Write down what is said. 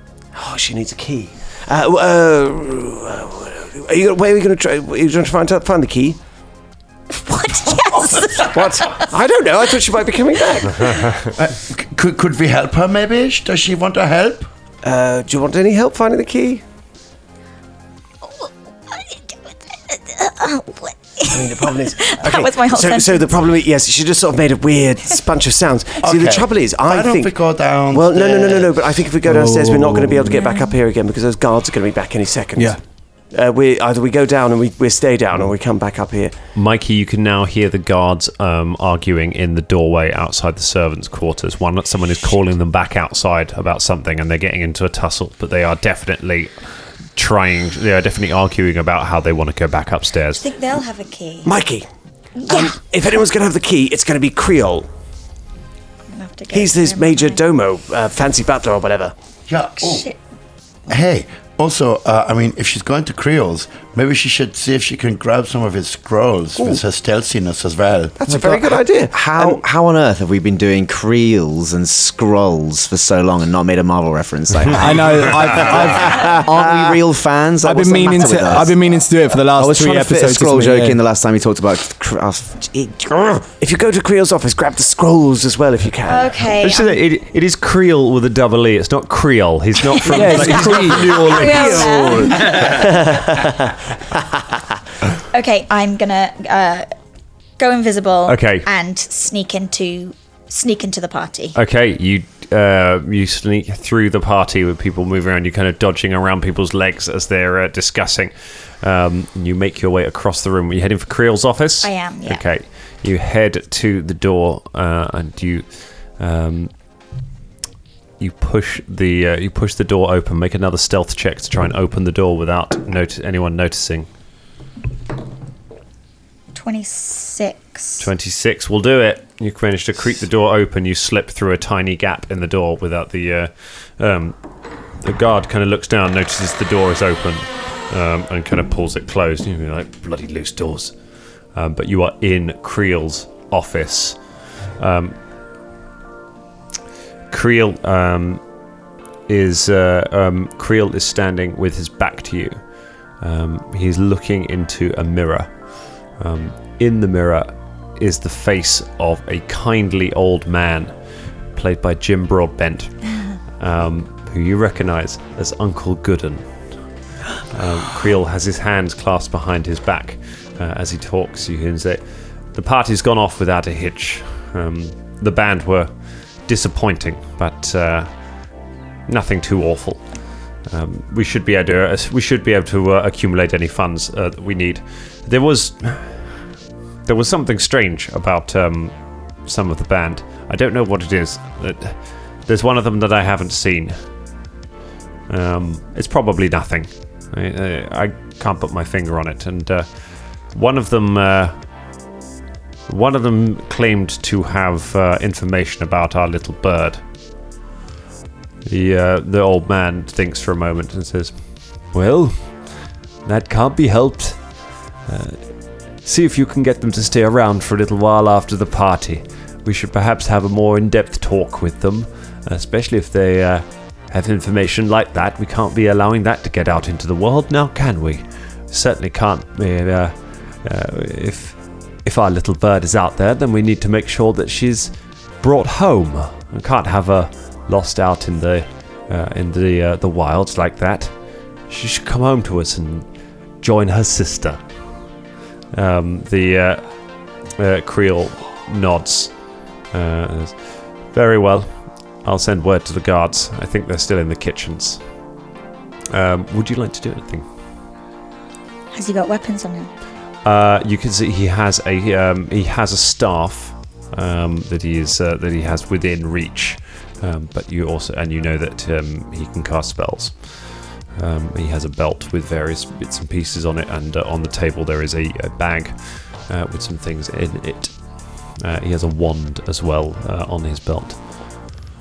Oh, she needs a key. Uh, w- uh, are you, where are you going to try? Are you going to find find the key? Yes. What? I don't know. I thought she might be coming back. Uh, c- could, could we help her, maybe? Does she want our help? Uh, do you want any help finding the key? I mean, the problem is that was my whole so, so the problem is yes, she just sort of made a weird s- bunch of sounds. See, the Okay. trouble is, I Why don't think we go down? Well, no, no, no, no, no. But I think if we go downstairs, we're not going to be able to get back up here again because those guards are going to be back any second. Yeah. Uh, we either we go down and we, we stay down, or we come back up here. Mikey, you can now hear the guards um, arguing in the doorway outside the servants' quarters. One, someone is calling them back outside about something, and they're getting into a tussle. But they are definitely trying. They are definitely arguing about how they want to go back upstairs. think they'll have a key. Mikey, um, if anyone's going to have the key, it's going to be Creole. I'm gonna have to go He's to this him. major domo, uh, fancy butler or whatever. Yeah. oh, Shit. Hey, also, uh, I mean, if she's going to Creel's, maybe she should see if she can grab some of his scrolls with her stealthiness as well. That's a very good idea. How how on earth have we been doing creels and scrolls for so long and not made a Marvel reference? Like, I know. I've, I've, aren't we real fans? Like, I've what's been the meaning matter to. with us? I've been meaning to do it for the I last was three trying to fit episodes. a scroll isn't it? joke Yeah. in the last time we talked about. cr- uh, If you go to Creole's office, grab the scrolls as well if you can. Okay. It's just that it, it is Creole with a double E. It's not Creole. He's not from, Yeah, like, it's he's not from New Orleans. Creole. Okay, I'm gonna uh, go invisible. Okay. And sneak into sneak into the party. Okay, you uh, you sneak through the party with people moving around. You're kind of dodging around people's legs as they're uh, discussing. Um, and you make your way across the room. Are you heading for Creel's office? I am, yeah. Okay, you head to the door uh, and you um, you push the uh, you push the door open. Make another stealth check to try and open the door without noti- anyone noticing. Twenty six. 26 will do it. You manage to creep the door open. You slip through a tiny gap in the door without the. Uh, um, the guard kind of looks down, notices the door is open, um, and kind of pulls it closed. You're like, bloody loose doors. Um, but you are in Creel's office. Um, Creel um, is uh, um, Creel is standing with his back to you. Um, he's looking into a mirror. Um, in the mirror is the face of a kindly old man, played by Jim Broadbent, um, who you recognise as Uncle Gooden. Um, Creel has his hands clasped behind his back uh, as he talks. You hear him say, "The party's gone off without a hitch. Um, the band were disappointing, but uh, nothing too awful." Um, we should be able to, uh, we should be able to uh, accumulate any funds uh, that we need. There was there was something strange about um, some of the band. I don't know what it is. Uh, There's one of them that I haven't seen. Um, it's probably nothing. I, uh, I, I can't put my finger on it. And uh, one of them, uh, one of them claimed to have uh, information about our little bird. The uh, the old man thinks for a moment and says, "Well, that can't be helped. Uh, see if you can get them to stay around for a little while after the party. We should perhaps have a more in-depth talk with them, especially if they uh, have information like that. We can't be allowing that to get out into the world now, can we? Certainly can't. Uh, uh, if if our little bird is out there, then we need to make sure that she's brought home. We can't have her lost out in the uh, in the uh, the wilds like that. She should come home to us and join her sister. Um, the uh, uh, Creole nods. Uh, says, Very well. I'll send word to the guards. I think they're still in the kitchens. Um, would you like to do anything? Has he got weapons on him? Uh, you can see he has a um, he has a staff um, that he is uh, that he has within reach, um, but you also and you know that um, he can cast spells. Um, he has a belt with various bits and pieces on it, and uh, on the table there is a, a bag uh, with some things in it. Uh, he has a wand as well uh, on his belt.